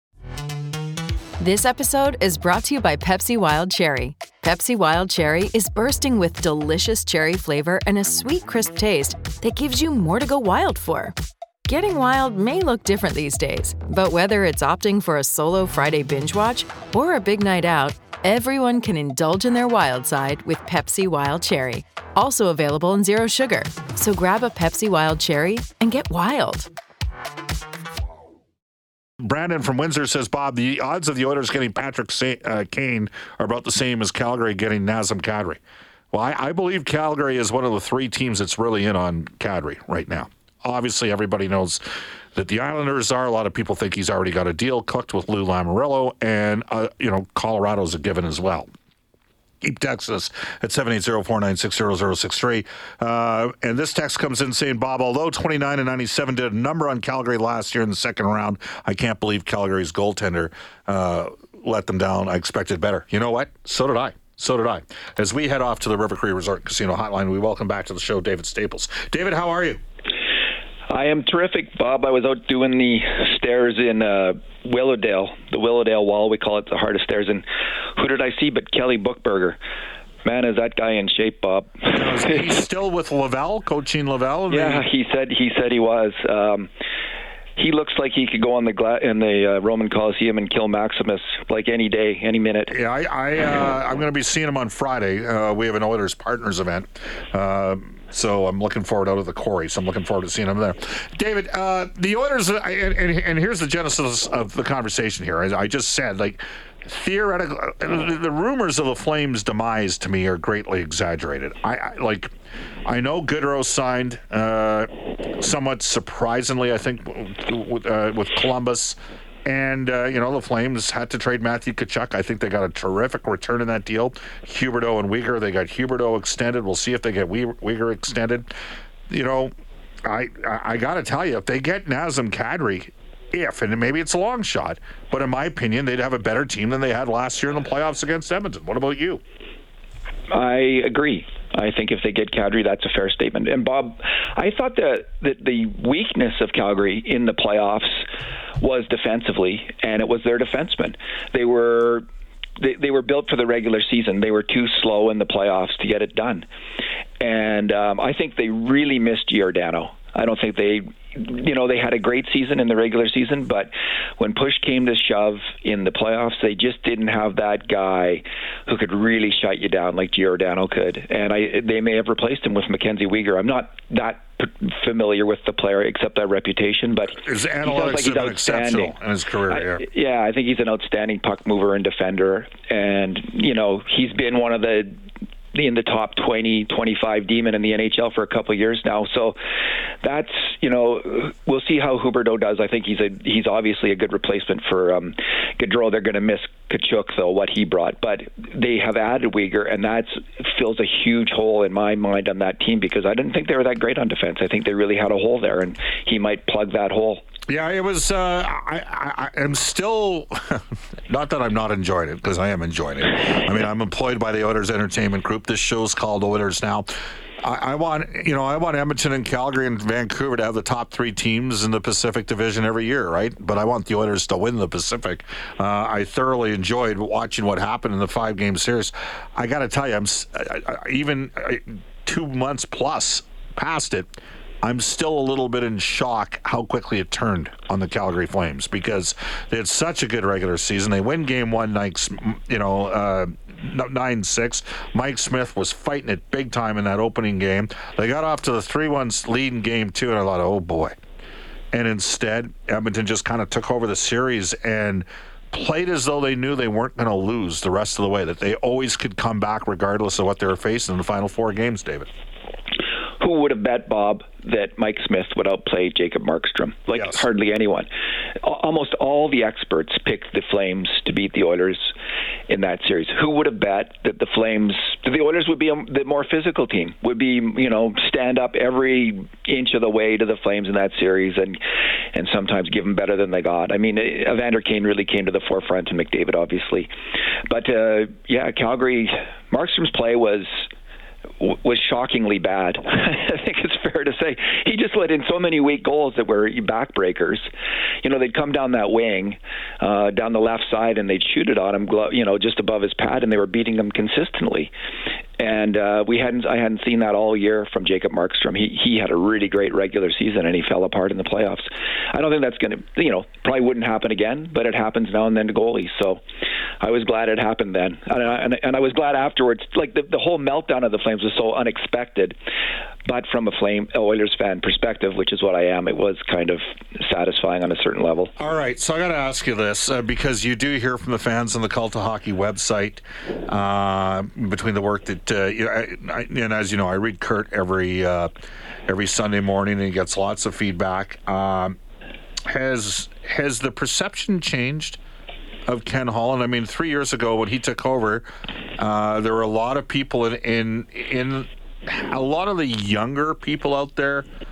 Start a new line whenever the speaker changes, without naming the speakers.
This episode is brought to you by Pepsi Wild Cherry. Pepsi Wild Cherry is bursting with delicious cherry flavor and a sweet, crisp taste that gives you more to go wild for. Getting wild may look different these days, but whether it's opting for a solo Friday binge watch or a big night out, Everyone can indulge in their wild side with Pepsi Wild Cherry, also available in Zero Sugar. So grab a Pepsi Wild Cherry and get wild.
Brandon from Windsor says, Bob, the odds of the Oilers getting Patrick uh, Kane are about the same as Calgary getting Nazem Kadri. Well, I, I believe Calgary is one of the three teams that's really in on Kadri right now. Obviously, everybody knows that the Islanders are. A lot of people think he's already got a deal cooked with Lou Lamoriello, and uh, you know Colorado's a given as well. Keep us at 780-496-0063. Uh, and this text comes in saying, Bob, although 29 and 97 did a number on Calgary last year in the second round, I can't believe Calgary's goaltender uh, let them down. I expected better. You know what? So did I. So did I. As we head off to the River Cree Resort Casino Hotline, we welcome back to the show David Staples. David, how are you?
I am terrific, Bob. I was out doing the stairs in uh, Willowdale, the Willowdale Wall. We call it the hardest stairs. And who did I see but Kelly Buchberger? Man, is that guy in shape, Bob?
He's still with Laval, coaching Laval.
Yeah, he said he said he was. Um, he looks like he could go on the gla- in the uh, Roman Coliseum and kill Maximus like any day, any minute.
Yeah, I, I uh, I'm going to be seeing him on Friday. Uh, we have an Oilers partners event. So I'm looking forward out of the quarry. So I'm looking forward to seeing him there. David, uh, the Oilers, uh, and, and, and, here's the genesis of the conversation here. I, I just said, like, theoretical, the rumors of the Flames' demise to me are greatly exaggerated. I, I like, I know Gaudreau signed, uh, somewhat surprisingly, I think, with, uh, with Columbus. And, uh, you know, the Flames had to trade Matthew Tkachuk. I think they got a terrific return in that deal. Huberdeau and Weegar, they got Huberdeau extended. We'll see if they get Weegar extended. You know, I, I, I got to tell you, if they get Nazem Kadri, if, and maybe it's a long shot, but in my opinion, they'd have a better team than they had last year in the playoffs against Edmonton. What about you?
I agree. I think if they get Kadri, that's a fair statement. And Bob, I thought that, that the weakness of Calgary in the playoffs was defensively, and it was their defensemen. They were they, they were built for the regular season. They were too slow in the playoffs to get it done, and um, I think they really missed Giordano. I don't think they you know they had a great season in the regular season, but when push came to shove in the playoffs, they just didn't have that guy who could really shut you down like Giordano could. And I they may have replaced him with Mackenzie Weegar. I'm not that familiar with the player except that reputation, but
his analytics like he's outstanding in his career.
Yeah. I, yeah, I think he's an outstanding puck mover and defender, and you know he's been one of the in the top 20, 25 demon in the NHL for a couple of years now. So that's you know we'll see how Huberdeau does. I think he's a he's obviously a good replacement for um, Gaudreau. They're going to miss Tkachuk though what he brought, but they have added Weegar, and that fills a huge hole in my mind on that team because I didn't think they were that great on defense. I think they really had a hole there, and he might plug that hole.
Yeah, it was. Uh, I, I, am still, not that I'm not enjoying it because I am enjoying it. I mean, I'm employed by the Oilers Entertainment Group. This show's called Oilers Now. I, I, want, you know, I want Edmonton and Calgary and Vancouver to have the top three teams in the Pacific Division every year, right? But I want the Oilers to win the Pacific. Uh, I thoroughly enjoyed watching what happened in the five game series. I got to tell you, I'm I, even two months plus past it. I'm still a little bit in shock how quickly it turned on the Calgary Flames because they had such a good regular season. They win game one, night, you know, uh, nine six. Mike Smith was fighting it big time in that opening game. They got off to the three one lead in game two, and I thought, oh boy. And instead, Edmonton just kind of took over the series and played as though they knew they weren't going to lose the rest of the way. That they always could come back regardless of what they were facing in the final four games. David
who would have bet Bob that Mike Smith would outplay Jacob Markstrom? Like yes. hardly anyone. Almost all the experts picked the Flames to beat the Oilers in that series. Who would have bet that the Flames, the Oilers would be a, the more physical team, would be you know stand up every inch of the way to the Flames in that series, and and sometimes give them better than they got. I mean, Evander Kane really came to the forefront, and McDavid obviously, but uh, yeah, Calgary, Markstrom's play was was shockingly bad. I think it's fair to say he just let in so many weak goals that were backbreakers. You know, they'd come down that wing, uh, down the left side, and they'd shoot it on him, you know, just above his pad, and they were beating him consistently and uh, we hadn't I hadn't seen that all year from Jacob Markstrom. He he had a really great regular season and he fell apart in the playoffs. I don't think that's going to you know probably wouldn't happen again, but it happens now and then to goalies. So I was glad it happened then, and I, and, and I was glad afterwards. Like the the whole meltdown of the Flames was so unexpected, but from a Flame Oilers fan perspective, which is what I am, it was kind of satisfying on a certain level.
All right, so I got to ask you this uh, because you do hear from the fans on the Cult of Hockey website uh, between the work that uh, I, I, and as you know, I read Kurt every uh, every Sunday morning, and he gets lots of feedback. Um, has has the perception changed of Ken Holland? I mean, three years ago when he took over, uh, there were a lot of people in in in a lot of the younger people out there